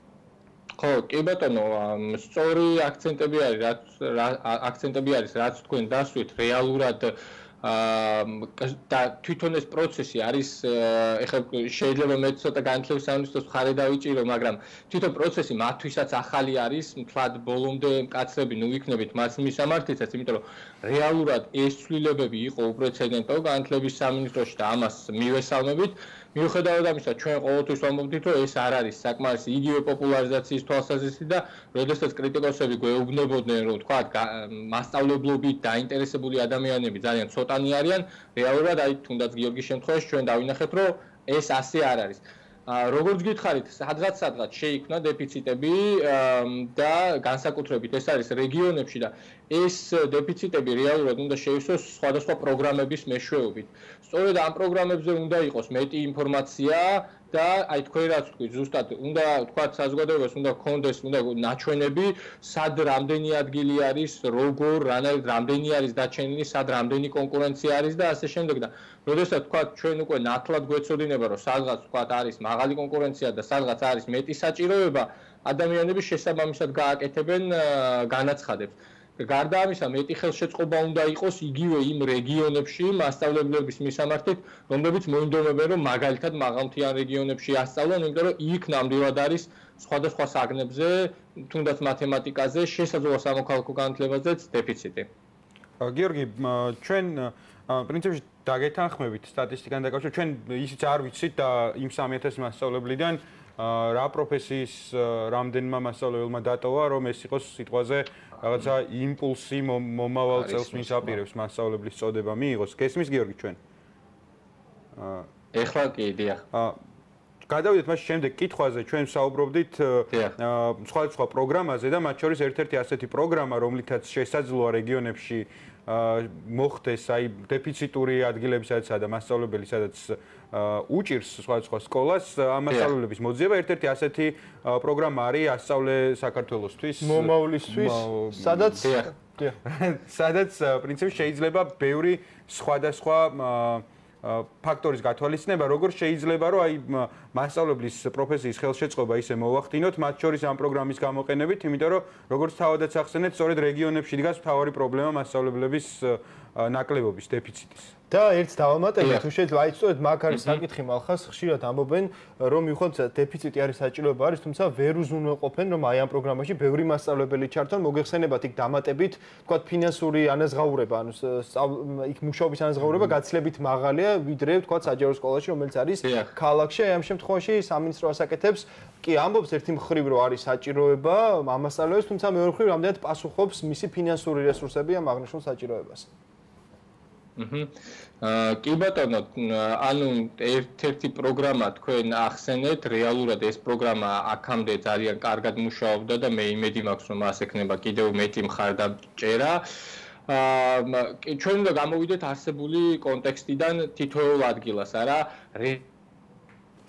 ხო, კი ბატონო, სწორი აქცენტები არის, რაც აქცენტები არის, რაც თქვენ დასვით რეალურად და თვითონ ეს პროცესი არის ეხლა შეიძლება მე ცოტა განათლების სამინისტროს მხარე დავიჭირო, მაგრამ თვითონ პროცესი მათთვისაც ახალი არის, მთლად ბოლომდე მკაცრები ნუ იქნებით მას მისამართითაც, იმიტომ რომ რეალურად ეს ცვლილებები იყო უპრეცედენტო განათლების სამინისტროში და ამას მივესალმებით. მიუხედავად ამისა, ჩვენ ყოველთვის ვამბობთ, რომ ეს არ არის საკმარის იგივე პოპულარიზაციის თვალსაზრისით და როდესაც კრიტიკოსები გვეუბნებოდნენ, რომ თქვა მასშტაბლობით დაინტერესებული ადამიანები ძალიან ცოტანი არიან, რეალურად აი თუნდაც გიორგის შემთხვევაში ჩვენ დავინახეთ, რომ ეს ასე არ არის. როგორც გითხარით, სადღაც სადღაც შეიქმნა დეფიციტები და განსაკუთრებით ეს არის რეგიონებში და ეს დეფიციტები რეალურად უნდა შეივსოს სხვადასხვა პროგრამების მეშვეობით. სწორედ ამ პროგრამებზე უნდა იყოს მეტი ინფორმაცია და აი თქვენ რაც თქვი ზუსტად უნდა თქვა საზოგადოებას უნდა კონდეს უნდა ნაჩვენები სად რამდენი ადგილი არის როგორ რამდენი არის დაჩენილი სად რამდენი კონკურენცია არის და ასე შემდეგ და როდესაც თქვა ჩვენ უკვე ნათლად გვეცოდინება რომ სადღაც თქვა არის მაღალი კონკურენცია და სადღაც არის მეტი საჭიროება ადამიანები შესაბამისად გააკეთებენ განაცხადებს გარდა ამისა, მეტი ხელშეწყობა უნდა იყოს იგივე იმ რეგიონებში მასშტაბლებლების მისამართით, რომლებიც მოინდომებენ, რომ მაგალითად მაღალმთიან რეგიონებში ასწავლონ, იმიტომ რომ იქ ნამდვილად არის სხვადასხვა საგნებზე, თუნდაც მათემატიკაზე, შესაძლოა სამოქალაქო განათლებაზეც დეფიციტი. გიორგი, ჩვენ პრინციპში დაგეთანხმებით სტატისტიკան დაკავშირებით, ჩვენ ისიც არ ვიცით და იმ 3000 მასშტაბლებლიდან რა პროფესიის რამდენმა მასშტაბლებელმა დატოვა, რომ ეს იყოს სიტყვაზე რაღაცა იმპულსი მომავალ წელს მის აპირებს მასშტაბლებლის წოდება მიიღოს. გესმის გიორგი ჩვენ? აა ეხლა კი, დიახ. აა გადავიდეთ მას შემდეგ კითხვაზე, ჩვენ საუბრობდით სხვა სხვა პროგრამაზე და მათ შორის ერთ-ერთი ასეთი პროგრამა, რომლითაც შესაძლოა რეგიონებში მოხდეს აი დეფიციტური ადგილები, სადაც და მასშტაბლებელი, სადაც უჭირს სხვა სხვა სკოლას ამასწავლებლების მოძიება. ერთ-ერთი ასეთი პროგრამა არის ასწავლე საქართველოსთვის. მომავლისთვის. სადაც სადაც პრინციპი შეიძლება ბევრი სხვადასხვა ფაქტორის გათვალისწინება, როგორ შეიძლება რომ აი მასშტაბლებლის პროფესიის ხელშეწყობა ისე მოვახდინოთ, მათ შორის ამ პროგრამის გამოყენებით, იმიტომ რომ როგორც თავადაც ახსენეთ, სწორედ რეგიონებში დგას მთავარი პრობლემა მასშტაბლებლების ნაკლებობის დეფიციტის. და ერთს დავამატებთ, თუ შეიძლება აი სწორედ მაგ არის საკითხი მალხას ხშირად ამბობენ, რომ მიხოთ დეფიციტი არის საჭიროება არის, თუმცა ვერ უზრუნველყოფენ, რომ აი ამ პროგრამაში ბევრი მასწავლებელი ჩართონ, მოგეხსენებათ იქ დამატებით, თქვათ ფინანსური ანაზღაურება, ანუ იქ მუშაობის ანაზღაურება გაცილებით მაღალია, ვიდრე თქვათ საჯარო სკოლაში, რომელიც არის ქალაქში, აი ამ შემთხვევაში სამინისტრო ასაკეთებს კი ამბობს ერთი მხრივ რომ არის საჭიროება ამასწავლებლებს, თუმცა მეორე მხრივ რამდენად პასუხობს მისი ფინანსური რესურსები ამ აღნიშნულ საჭიროებას. აა კი ბატონო, ანუ ერთ-ერთი პროგრამა თქვენ ახსენეთ, რეალურად ეს პროგრამა აქამდე ძალიან კარგად მუშაობდა და მე იმედი მაქვს რომ ასე ექნება კიდევ მეტი მხარდამჭერა. აა ჩვენ უნდა გამოვიდეთ არსებული კონტექსტიდან თითოეულ ადგილას, არა?